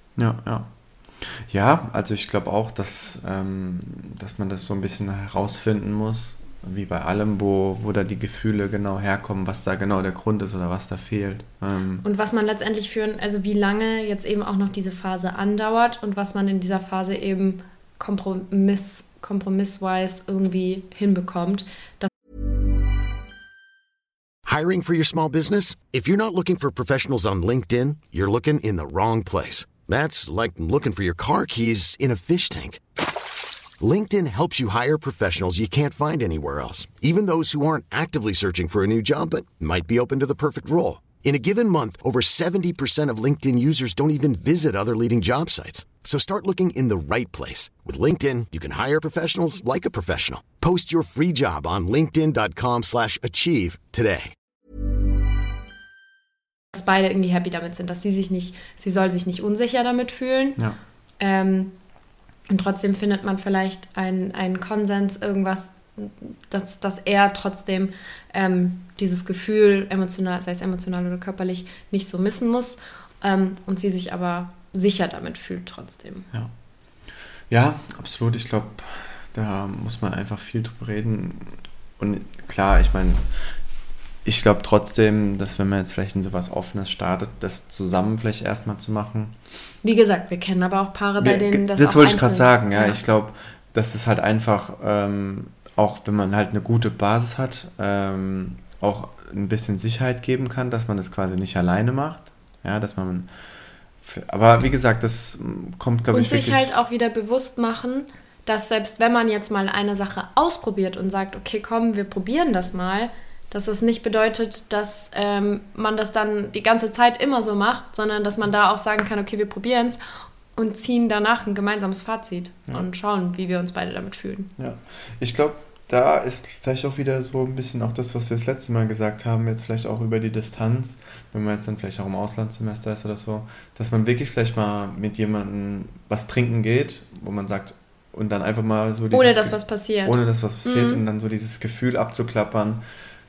Ja, ja. Ja, also ich glaube auch, dass, ähm, dass man das so ein bisschen herausfinden muss, wie bei allem, wo, wo da die Gefühle genau herkommen, was da genau der Grund ist oder was da fehlt. Ähm und was man letztendlich führen, also wie lange jetzt eben auch noch diese Phase andauert und was man in dieser Phase eben kompromiss, kompromissweise irgendwie hinbekommt. Hiring for your small business? If you're not looking for professionals on LinkedIn, you're looking in the wrong place. That's like looking for your car keys in a fish tank. LinkedIn helps you hire professionals you can't find anywhere else, even those who aren't actively searching for a new job but might be open to the perfect role. In a given month, over 70% of LinkedIn users don't even visit other leading job sites. So start looking in the right place. With LinkedIn, you can hire professionals like a professional. Post your free job on linkedin.com slash achieve today. Dass beide irgendwie happy damit sind, dass sie sich nicht, sie soll sich nicht unsicher damit fühlen. Ja. Ähm, Und trotzdem findet man vielleicht einen, einen Konsens, irgendwas, dass, dass er trotzdem ähm, dieses Gefühl, emotional, sei es emotional oder körperlich, nicht so missen muss ähm, und sie sich aber sicher damit fühlt trotzdem. Ja, ja absolut. Ich glaube, da muss man einfach viel drüber reden. Und klar, ich meine, ich glaube trotzdem, dass wenn man jetzt vielleicht in sowas Offenes startet, das zusammen vielleicht erstmal zu machen. Wie gesagt, wir kennen aber auch Paare, bei denen das Das wollte ich gerade sagen, ja. ja. Ich glaube, dass es halt einfach, ähm, auch wenn man halt eine gute Basis hat, ähm, auch ein bisschen Sicherheit geben kann, dass man das quasi nicht alleine macht. Ja, dass man. Aber wie gesagt, das kommt, glaube ich. Und sich halt auch wieder bewusst machen, dass selbst wenn man jetzt mal eine Sache ausprobiert und sagt, okay, komm, wir probieren das mal, dass es nicht bedeutet, dass ähm, man das dann die ganze Zeit immer so macht, sondern dass man da auch sagen kann, okay, wir probieren es und ziehen danach ein gemeinsames Fazit ja. und schauen, wie wir uns beide damit fühlen. Ja, ich glaube, da ist vielleicht auch wieder so ein bisschen auch das, was wir das letzte Mal gesagt haben, jetzt vielleicht auch über die Distanz, wenn man jetzt dann vielleicht auch im Auslandssemester ist oder so, dass man wirklich vielleicht mal mit jemandem was trinken geht, wo man sagt, und dann einfach mal so dieses... Ohne dass was passiert. Ohne dass was passiert mhm. und dann so dieses Gefühl abzuklappern,